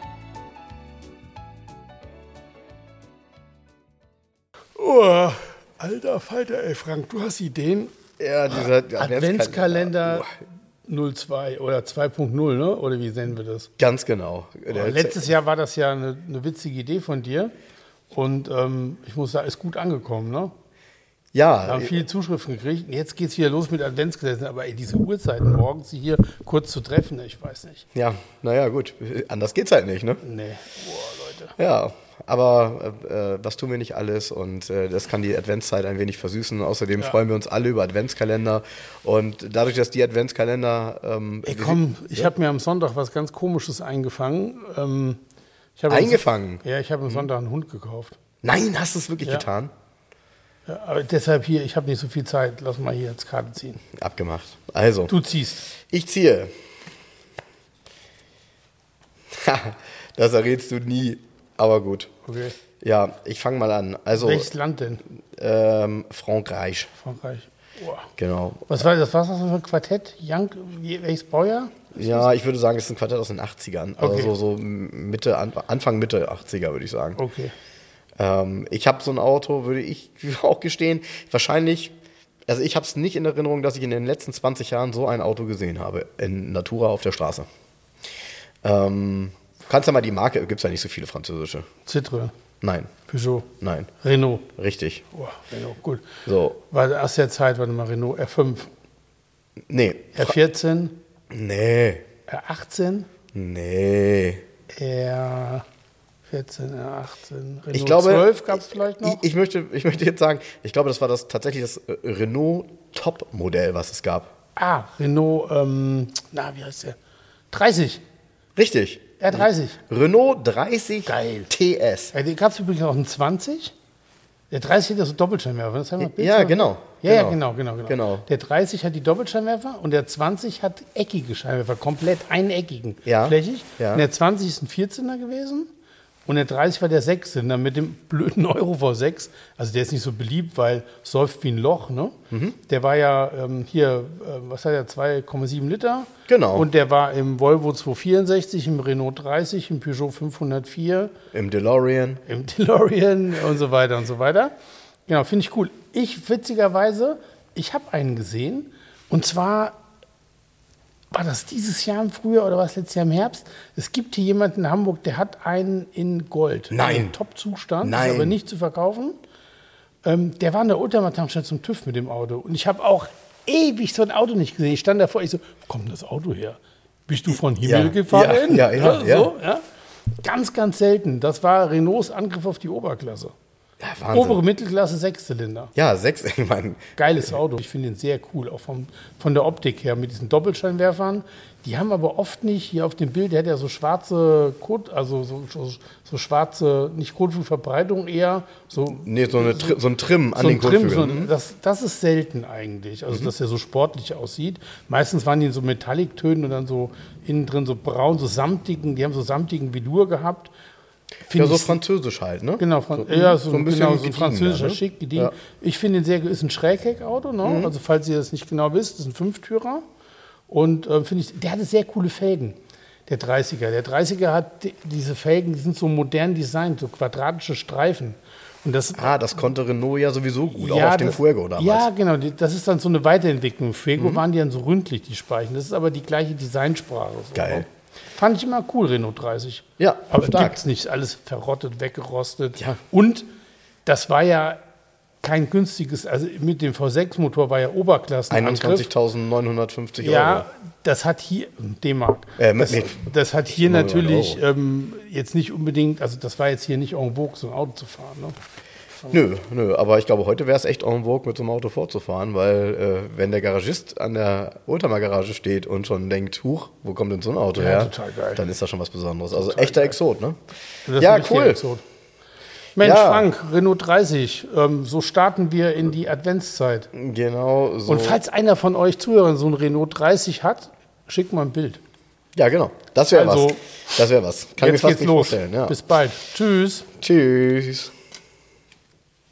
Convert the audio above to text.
Oh, alter Falter, ey Frank, du hast Ideen? Ja, dieser Ah, Adventskalender 02 oder 2.0, ne? oder wie nennen wir das? Oh, Ganz genau. Der- Letztes Jahr war das ja eine, eine witzige Idee von dir und ähm, ich muss sagen, ist gut angekommen. Ne? Wir ja, haben viele Zuschriften gekriegt und jetzt geht es wieder los mit Adventskalender, aber ey, diese Uhrzeiten morgens sie hier kurz zu treffen, ich weiß nicht. ja, naja, gut. Anders geht's halt nicht, ne? Nee, boah, Leute. Ja, aber äh, äh, was tun wir nicht alles und äh, das kann die Adventszeit ein wenig versüßen. Außerdem freuen wir uns alle über Adventskalender und dadurch, dass die Adventskalender ähm, Ey, komm, ich habe mir am Sonntag was ganz Komisches eingefangen. Ähm, ich habe am- Eingefangen? Hm. Ja, ich habe am Sonntag einen Hund gekauft. nein, hast du es wirklich Ja. getan? Ja, aber deshalb hier, ich habe nicht so viel Zeit. Lass mal hier jetzt Karte ziehen. Abgemacht. Also, Du ziehst. ich ziehe. Ha, das errätst du nie, aber gut. Okay. Ja, ich fange mal an. Also, Welches Land denn? ähm, Frankreich. Frankreich. Boah. Genau. Was war das? Was war das für ein Quartett? Young, wie- welches Baujahr? Ja, ich würde sagen, es ist ein Quartett aus den 80ern. Also Okay. so, so Mitte, An- Anfang, Mitte 80er, würde ich sagen. Okay. Ähm, ich habe so ein Auto, würde ich auch gestehen. Wahrscheinlich, also ich habe es nicht in Erinnerung, dass ich in den letzten 20 Jahren so ein Auto gesehen habe. In Natura auf der Straße. Ähm, kannst ja mal die Marke, gibt es ja nicht so viele französische. Citroën, Nein, Peugeot, nein, Renault. richtig. Boah, Renault, gut. So, War aus der Zeit, warte mal, Renault R5, nee. R14, Nee, R18, nee. R14, R18, Renault Ich glaube, 12 gab es vielleicht noch. Ich, ich, möchte, ich möchte jetzt sagen, ich glaube, das war das tatsächlich das äh, Renault Top-Modell, was es gab. ah, Renault, ähm, na, wie heißt der? 30, Richtig. R30. Renault 30 Geil. TS. Ja, Äh, den gab es übrigens auch einen 20. Der 30 hat ja so Doppelscheinwerfer. Das haben wir Ja, genau. Ja, ja, Genau. genau, genau, genau. Genau. Der 30 hat die Doppelscheinwerfer und der 20 hat eckige Scheinwerfer, komplett eineckigen, Ja. flächig. Ja. Und der 20 ist ein 14er gewesen und der 30 war der 16er mit dem blöden Euro V6. Also der ist nicht so beliebt, weil es säuft wie ein Loch. Ne? Mhm. Der war ja ähm, hier, äh, was hat er, 2,7 Liter. Genau. Und der war im Volvo 264, im Renault 30, im Peugeot 504 Im DeLorean. im DeLorean und so weiter und so weiter. Genau, finde ich cool. Ich, witzigerweise, ich habe einen gesehen und zwar war das dieses Jahr im Frühjahr oder war es letztes Jahr im Herbst? Es gibt hier jemanden in Hamburg, der hat einen in Gold. Nein. Also im Top-Zustand, Nein. ist aber nicht zu verkaufen. Ähm, der war in der Ultramatankstelle zum TÜV mit dem Auto und ich habe auch ewig so ein Auto nicht gesehen. Ich stand davor, ich so, wo kommt denn das Auto her? Bist du von Himmel Ja, gefahren? ja, ja, ja. So, ja. Ganz, ganz selten. Das war Renaults Angriff auf die Oberklasse. Ja, Wahnsinn. Obere Mittelklasse, Sechszylinder. Ja, sechs irgendwann. Geiles Auto. Ich finde ihn sehr cool, auch vom, von der Optik her, mit diesen Doppelscheinwerfern. Die haben aber oft nicht, hier auf dem Bild, der hat ja so schwarze Kot, also so, so, so schwarze, nicht Kotflugverbreitung eher, so Nee, so, eine, Tri- so ein Trim an so den Mhm. ein Trim, so Kotflügeln. ein, das, das ist selten eigentlich, also dass er so sportlich aussieht. Meistens waren die in so Metalliktönen und dann so innen drin so braun, so samtigen, die haben so samtigen Velour gehabt. Find ja, so ich- französisch halt, ne? Genau, Fran ja, so, ein bisschen genau, so ein gediegen französischer da, ne? Schick, gediegen. Ja. Mhm. Ich finde den sehr, ist ein Schrägheck-Auto, ne? also falls ihr das nicht genau wisst, ist ein Fünftürer und äh, finde ich, der hatte sehr coole Felgen, der 30er. Der 30er hat die, diese Felgen, die sind so modern designt, so quadratische Streifen und das Ah, das konnte Renault ja sowieso gut, auch auf dem das- Fuego damals. Mhm. Ja, genau. die- Das ist dann so eine Weiterentwicklung. Fuego waren die dann so ründlich, die Speichen. Das ist aber die gleiche Designsprache. So, Geil. ne? Fand ich immer cool, Renault 30. Ja, aber stark. gibt's nicht. Alles verrottet, weggerostet. Ja. Und das war ja kein günstiges, also mit dem V6-Motor war ja Oberklassenangriff. 21.950 Ja, Euro. das hat hier, hm, D-Mark, Äh, mit- das, mit- das hat hier 900 natürlich ähm, jetzt nicht unbedingt, also das war jetzt hier nicht en vogue, so ein Auto zu fahren. Ne? Nö, nö, aber ich glaube, heute wäre es echt en vogue, mit so einem Auto vorzufahren, weil äh, wenn der Garagist an der Oldtimer-Garage steht und schon denkt, huch, wo kommt denn so ein Auto her? total geil. Dann ist das schon was Besonderes. Also echter Exot, ne? Das ist ja, nämlich der cool. Exot. Mensch, Ja. Frank, Renault 30, ähm, so starten wir in die Adventszeit. Genau so. Und falls einer von euch Zuhörern so ein Renault 30 hat, schickt mal ein Bild. ja, genau. Das wäre Also, was. Das wäre was. Kann mir Jetzt fast geht's nicht los. vorstellen. Ja. Bis bald. Tschüss. Tschüss.